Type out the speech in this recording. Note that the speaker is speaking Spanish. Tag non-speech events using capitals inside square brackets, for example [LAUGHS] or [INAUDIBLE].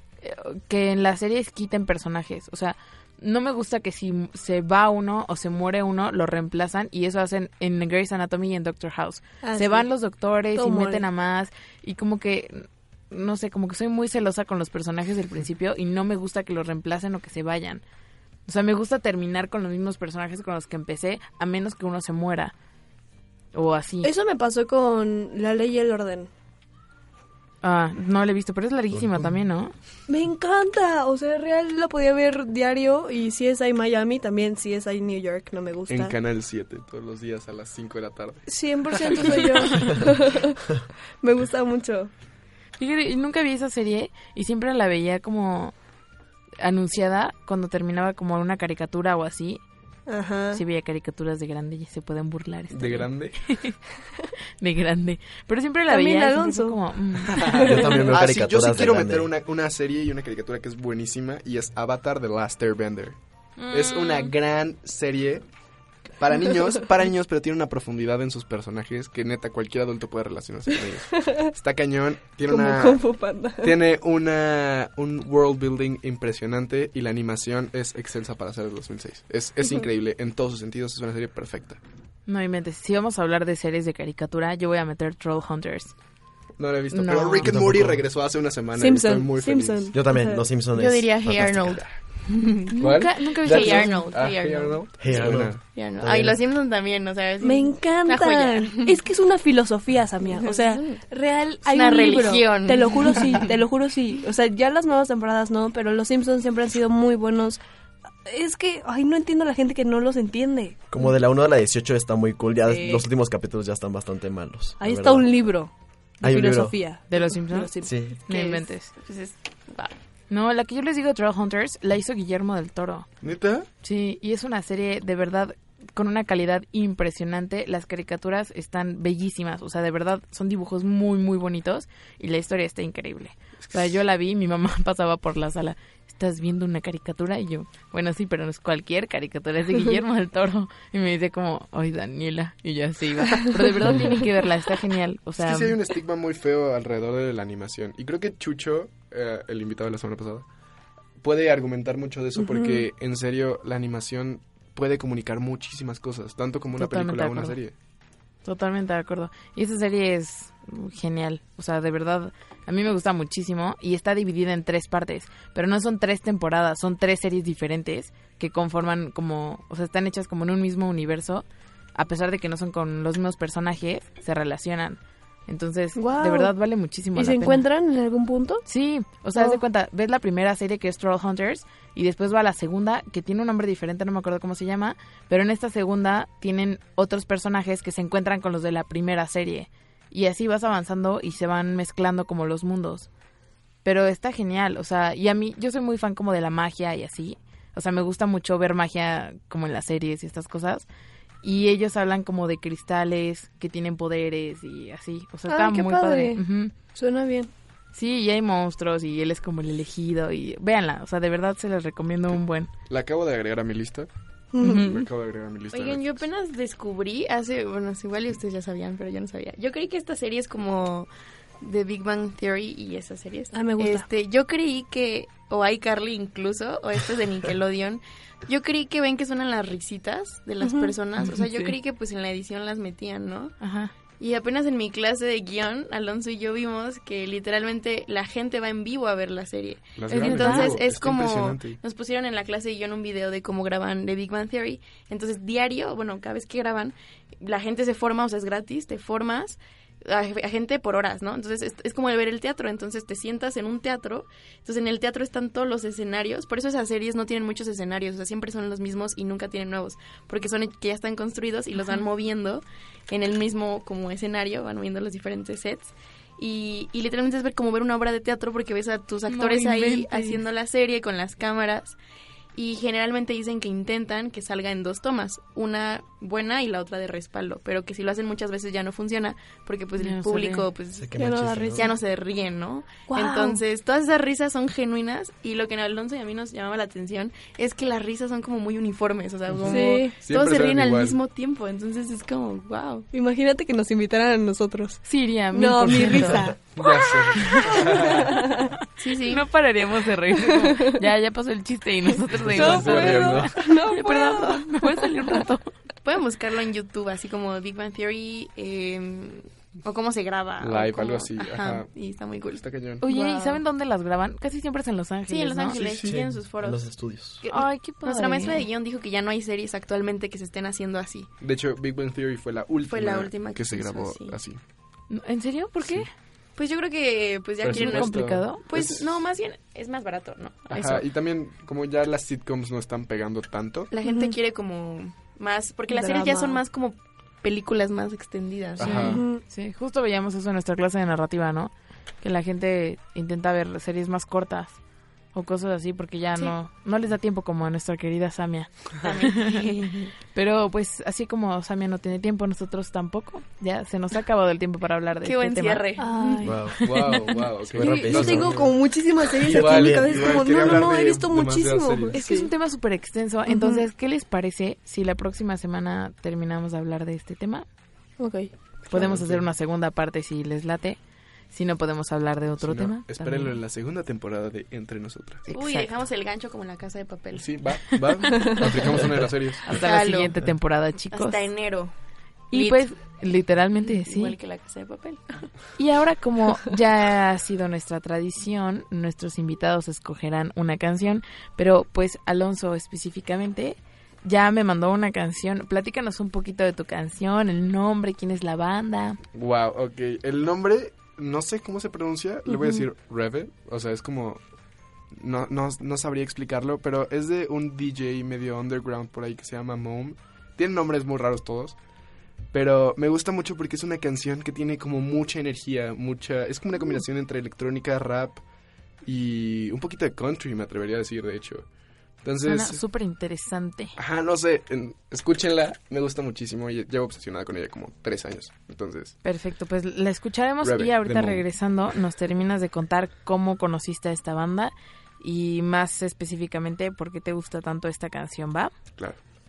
eh, que en las series quiten personajes. O sea, no me gusta que si se va uno o se muere uno, lo reemplazan y eso hacen en Grey's Anatomy y en Doctor House. Ah, se sí. van los doctores Todo y muere. meten a más y como que no sé, como que soy muy celosa con los personajes del principio y no me gusta que los reemplacen o que se vayan. O sea, me gusta terminar con los mismos personajes con los que empecé, a menos que uno se muera. O así. Eso me pasó con La Ley y el Orden. Ah, no la he visto, pero es larguísima también, ¿no? Me encanta, o sea, real la podía ver diario y si es ahí Miami también, si es ahí New York, no me gusta. En Canal 7, todos los días a las 5 de la tarde. 100% soy [LAUGHS] yo. me gusta mucho. Fíjate, y nunca vi esa serie y siempre la veía como anunciada cuando terminaba como una caricatura o así. Ajá. Sí veía caricaturas de grande y se pueden burlar. está De bien. grande. De grande. Pero siempre la También veía. y Alonso. siempre fue como, mm. [LAUGHS] Yo también veo Ah, sí, yo caricaturas sí de quiero grande. meter una, una serie y una caricatura que es buenísima y es Avatar The Last Airbender. Es una Mm. gran serie para niños, para niños, pero tiene una profundidad en sus personajes que neta cualquier adulto puede relacionarse con ellos. Está cañón, tiene Como una... Kung Fu Panda. Tiene una, un world building impresionante y la animación es excelsa para hacer el 2006. Es, es increíble en todos sus sentidos, es una serie perfecta. No inventes. Si vamos a hablar de series de caricatura, yo voy a meter Troll Hunters. No la he visto, No. pero Rick Yo and Morty tampoco. regresó hace una semana y estoy Simpson, muy feliz. Simpson. Yo O sea, también, Los Simpsons. Yo es diría Hey fantástica. Arnold. ¿Cuál? Nunca, nunca vi Hey Troll- Arnold. Ah, Hey Hey Arnold. Hey Es Arnold. buena. Hey Arnold. Ay, los Simpsons también, o sea. es- Me Una encanta. joya. Es que es una filosofía, Samia. O sea, real hay una un libro. religión. Te lo juro sí, te lo juro sí. O sea, ya las nuevas temporadas no, pero los Simpsons siempre han sido muy buenos. Es que, ay, no entiendo a la gente que no los entiende. Como de la 1 a la 18 está muy cool. Ya Sí. los últimos capítulos ya están bastante malos. Ahí la está verdad. un libro de Hay un libro. filosofía. ¿De los De Simpsons? los Simpsons. Sí. No ¿Qué es? inventes. Pues es- wow. No, la que yo les digo Troll Hunters la hizo Guillermo del Toro. ¿Neta? Sí, y es una serie de verdad con una calidad impresionante. Las caricaturas están bellísimas, o sea, de verdad son dibujos muy, muy bonitos y la historia está increíble. O sea, yo la vi, mi mamá [LAUGHS] pasaba por la sala, ¿estás viendo una caricatura? Y yo, bueno, sí, pero no es cualquier caricatura, es de Guillermo del Toro. Y me dice como, ay, Daniela, y ya se iba. Pero de verdad tienen que verla, está genial. O sea, Es que sí hay un estigma muy feo alrededor de la animación. Y creo que Chucho, eh, el invitado de la semana pasada, puede argumentar mucho de eso porque, en serio, la animación puede comunicar muchísimas cosas, tanto como una Totalmente película de o una acuerdo. serie. Totalmente de acuerdo. Y esa serie es mm, genial. O sea, de verdad, a mí me gusta muchísimo y está dividida en tres partes. Pero no son tres temporadas, son tres series diferentes que conforman como, o sea, están hechas como en un mismo universo. A pesar de que no son con los mismos personajes, se relacionan. Entonces, Guau. de verdad vale muchísimo. ¿Y la se pena. encuentran en algún punto? Sí, o sea, Oh. haz de cuenta, ves la primera serie que es Trollhunters y después va la segunda que tiene un nombre diferente, no me acuerdo cómo se llama, pero en esta segunda tienen otros personajes que se encuentran con los de la primera serie y así vas avanzando y se van mezclando como los mundos. Pero está genial, o sea, y a mí yo soy muy fan como de la magia y así, o sea, me gusta mucho ver magia como en las series y estas cosas. Y ellos hablan como de cristales que tienen poderes y así. O sea, Ay, está qué muy padre. padre. Ujú. Suena bien. Sí, y hay monstruos y él es como el elegido y véanla, o sea, de verdad se les recomiendo un buen. La acabo de agregar a mi lista. Ujú. La acabo de agregar a mi lista. de Oigan, yo Netflix. apenas descubrí hace, bueno, igual y ustedes ya sabían, pero yo no sabía. Yo creí que esta serie es como The Big Bang Theory y esas series. Ah, me gusta. Este, yo creí que, o iCarly incluso, o esto es [LAUGHS] de Nickelodeon, yo creí que ven que suenan las risitas de las Ujú. personas. O sea, yo Sí. creí que pues en la edición las metían, ¿no? Ajá. Y apenas en mi clase de guión, Alonso y yo vimos que literalmente la gente va en vivo a ver la serie. Las graban en Entonces vivo, es está como impresionante. nos pusieron en la clase y yo en un video de cómo graban de Big Bang Theory. Entonces diario, bueno, cada vez que graban, la gente se forma, o sea, es gratis, te formas a, a gente por horas, ¿no? Entonces es, es como el ver el teatro, entonces te sientas en un teatro, entonces en el teatro están todos los escenarios, por eso esas series no tienen muchos escenarios, o sea, siempre son los mismos y nunca tienen nuevos, porque son que ya están construidos y los van moviendo en el mismo como escenario, van moviendo los diferentes sets. Y, y literalmente es ver como ver una obra de teatro porque ves a tus actores ahí inventes. haciendo la serie con las cámaras y generalmente dicen que intentan que salga en dos tomas, una buena y la otra de respaldo, pero que si lo hacen muchas veces ya no funciona porque pues Ya el no se público ve. pues Se quema Ya no el da chiste, risa. ya no se ríen, ¿no? Guau. Entonces, todas esas risas son genuinas y lo que a Alonso y a mí nos llamaba la atención es que las risas son como muy uniformes, o sea, como Sí. todos Siempre se ríen suenan al igual. mismo tiempo, entonces es como, wow. [LAUGHS] Imagínate que nos invitaran a nosotros. Siria, No, mi risa. Sí, sí. No pararíamos de reír. como, Ya, ya pasó el chiste y nosotros No seguimos. puedo. riendo. Perdón, No puedo. [LAUGHS] me voy a salir un rato. Pueden buscarlo en YouTube, así como Big Bang Theory eh, o cómo se graba. o Live, cómo- algo así, ajá. Y está muy cool. Está cañón. Oye, ¿y Wow. saben dónde las graban? Casi siempre es en Los Ángeles, Sí, en Los ¿no? Ángeles, Sí, sí. tienen En sus los foros. estudios. Ay, qué padre. Nuestra maestra de guión dijo que ya no hay series actualmente que se estén haciendo así. De hecho, Big Bang Theory fue la última, Fue la última que que se hizo grabó así. así. ¿En serio? ¿Por qué? Pues yo creo que pues ya quieren... Presupuesto. complicado? Pues Es- no, más bien es más barato, ¿no? Eso. Ajá, y también como ya las sitcoms no están pegando tanto. La gente quiere como más, porque las series ya son más como películas más extendidas. Ajá. Sí, justo veíamos eso en nuestra clase de narrativa, ¿no? Que la gente intenta ver series más cortas o cosas así porque ya Sí. no no les da tiempo como a nuestra querida Samia. [LAUGHS] También. Pero pues así como Samia no tiene tiempo, nosotros tampoco. Ya se nos ha acabado el tiempo para hablar de Qué este buen tema. cierre. Ay. Wow. Wow, [LAUGHS] wow. Yo- yo Yo Eso. eh, tengo como muchísimas series aquí en Igual, mi cabeza. igual, como, quería no, no, hablar no, de he visto demasiadas muchísimo. series. güey. Es que es un tema súper extenso. Entonces, ¿qué les parece si la próxima semana terminamos de hablar de este tema? Ok. Podemos hacer una segunda parte si les late. Si no, podemos hablar de otro tema. Espérenlo también. en la segunda temporada de Entre Nosotras. Uy, Exacto. dejamos el gancho como en la casa de papel. Sí, va, va. Aplicamos una de las series. Hasta la Jalo. siguiente temporada, chicos. Hasta enero. Y Lit. pues, literalmente, sí. Igual que la casa de papel. Y ahora, como ya ha sido nuestra tradición, nuestros invitados escogerán una canción. Pero, pues, Alonso específicamente ya me mandó una canción. Platícanos un poquito de tu canción, el nombre, quién es la banda. Wow, ok. El nombre, no sé cómo se pronuncia. Le voy a decir Reve. O sea, es como. No, no, no sabría explicarlo, pero es de un DJ medio underground por ahí que se llama Mom. Tienen nombres muy raros todos. Pero me gusta mucho porque es una canción que tiene como mucha energía, mucha. Es como una combinación entre electrónica, rap y un poquito de country, me atrevería a decir, de hecho. Suena Entonces. súper interesante. Ajá, no sé. en- escúchenla, me gusta muchísimo y llevo obsesionada con ella como tres años. Entonces. Perfecto, pues la escucharemos Rabbit, y ahorita de Moe. regresando nos terminas de contar cómo conociste a esta banda y más específicamente por qué te gusta tanto esta canción, ¿va? Claro.